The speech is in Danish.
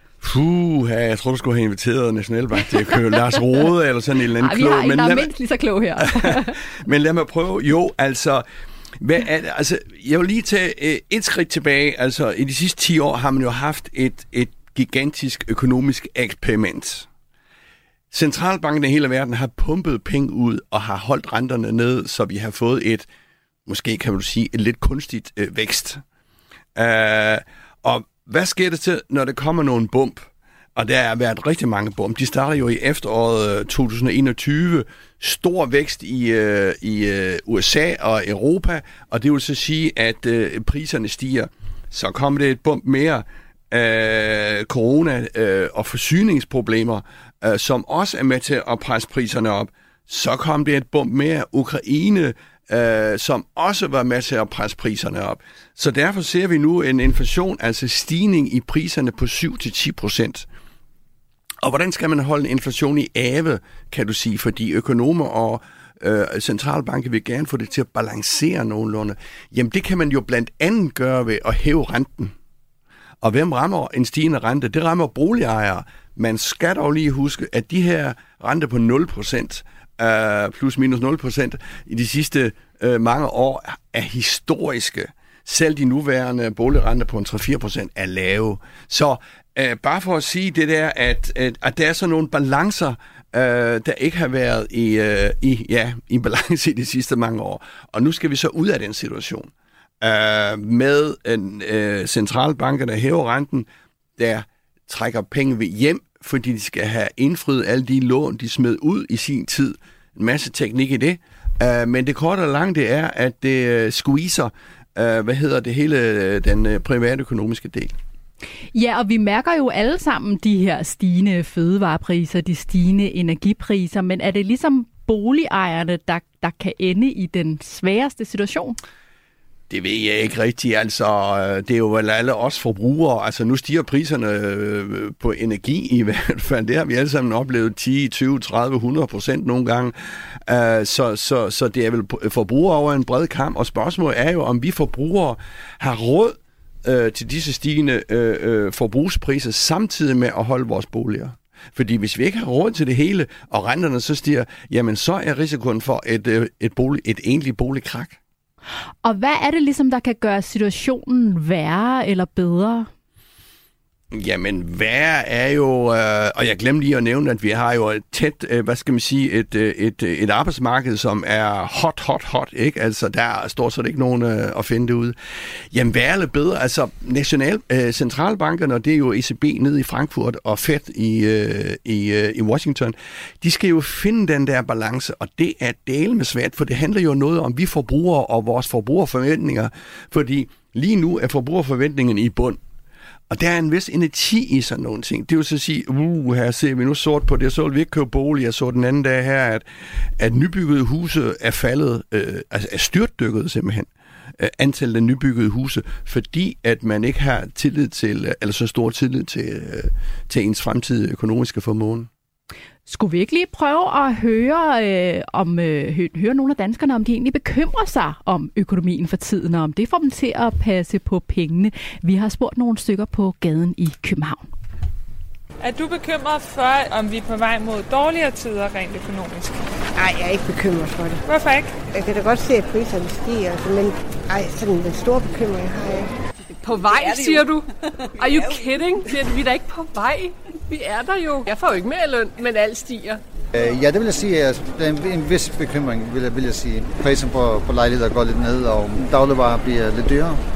Puh, jeg tror, du skulle have inviteret Nationalbank til at køre Lars Rode eller sådan en eller anden Ej, vi klog. har en, men der er mindst lige så klog her. men lad mig prøve. Jo, altså, hvad er, det? altså jeg vil lige tage øh, et skridt tilbage. Altså, i de sidste 10 år har man jo haft et, et gigantisk økonomisk eksperiment. Centralbanken i hele verden har pumpet penge ud og har holdt renterne ned, så vi har fået et, måske kan man sige, et lidt kunstigt øh, vækst. Øh, og hvad sker der til, når der kommer nogen bump? Og der har været rigtig mange bump. De starter jo i efteråret øh, 2021. Stor vækst i, øh, i øh, USA og Europa, og det vil så sige, at øh, priserne stiger. Så kommer det et bump mere. Øh, corona øh, og forsyningsproblemer, øh, som også er med til at presse priserne op. Så kom det et bump mere. Ukraine øh, som også var med til at presse priserne op. Så derfor ser vi nu en inflation, altså stigning i priserne på 7-10 procent. Og hvordan skal man holde en inflation i ave, kan du sige, fordi økonomer og øh, centralbanker vil gerne få det til at balancere nogenlunde. Jamen det kan man jo blandt andet gøre ved at hæve renten. Og hvem rammer en stigende rente? Det rammer boligejere. Man skal dog lige huske, at de her renter på 0 procent, uh, plus minus 0%, i de sidste øh, mange år er historiske. Selv de nuværende boligrenter på en 3-4% er lave. Så øh, bare for at sige det der, at, at, at der er sådan nogle balancer, øh, der ikke har været i, øh, i, ja, i balance i de sidste mange år. Og nu skal vi så ud af den situation. Øh, med en øh, uh, centralbanker, der hæver renten, der trækker penge ved hjem, fordi de skal have indfriet alle de lån, de smed ud i sin tid. En masse teknik i det. Uh, men det korte og lange, det er, at det øh, squeezer, uh, hvad hedder det hele, den uh, private økonomiske del. Ja, og vi mærker jo alle sammen de her stigende fødevarepriser, de stigende energipriser, men er det ligesom boligejerne, der, der kan ende i den sværeste situation? Det ved jeg ikke rigtigt. Altså, øh, det er jo vel alle os forbrugere. Altså, nu stiger priserne øh, på energi i hvert fald. Det har vi alle sammen oplevet 10, 20, 30, 100 procent nogle gange. Øh, så, så, så det er vel forbrugere over en bred kamp. Og spørgsmålet er jo, om vi forbrugere har råd til disse stigende forbrugspriser samtidig med at holde vores boliger. Fordi hvis vi ikke har råd til det hele, og renterne så stiger, jamen så er risikoen for et, et, bolig, et egentligt boligkrak. Og hvad er det ligesom, der kan gøre situationen værre eller bedre? Jamen, værre er jo, øh, og jeg glemte lige at nævne, at vi har jo et tæt, øh, hvad skal man sige, et, øh, et, øh, et arbejdsmarked, som er hot, hot, hot, ikke? Altså, der er stort set ikke nogen øh, at finde det ud. Jamen, værre eller bedre, altså, national, øh, centralbankerne, og det er jo ECB nede i Frankfurt og Fed i, øh, i, øh, i Washington, de skal jo finde den der balance, og det er del med svært, for det handler jo noget om vi forbrugere og vores forbrugerforventninger, fordi lige nu er forbrugerforventningen i bund. Og der er en vis energi i sådan nogle ting. Det vil så sige, uh, her ser vi nu sort på det, så vil vi ikke købe bolig. Jeg så den anden dag her, at, at nybyggede huse er faldet, øh, altså er styrtdykket simpelthen øh, antallet af nybyggede huse, fordi at man ikke har tillid til, øh, eller så stor tillid til, øh, til ens fremtidige økonomiske formåen. Skulle vi ikke lige prøve at høre, øh, om, øh, hø- høre nogle af danskerne, om de egentlig bekymrer sig om økonomien for tiden, og om det får dem til at passe på pengene? Vi har spurgt nogle stykker på gaden i København. Er du bekymret for, om vi er på vej mod dårligere tider rent økonomisk? Nej, jeg er ikke bekymret for det. Hvorfor ikke? Jeg kan da godt se, at priserne stiger, altså, men ej, sådan den store bekymring har jeg På vej, siger du? Are you kidding? Vi er da ikke på vej. Vi er der jo. Jeg får jo ikke mere løn, men alt stiger. Øh, ja, det vil jeg sige. at Det er en, en vis bekymring, vil jeg, vil jeg sige. Prisen på, på lejligheder går lidt ned, og dagligvarer bliver lidt dyrere.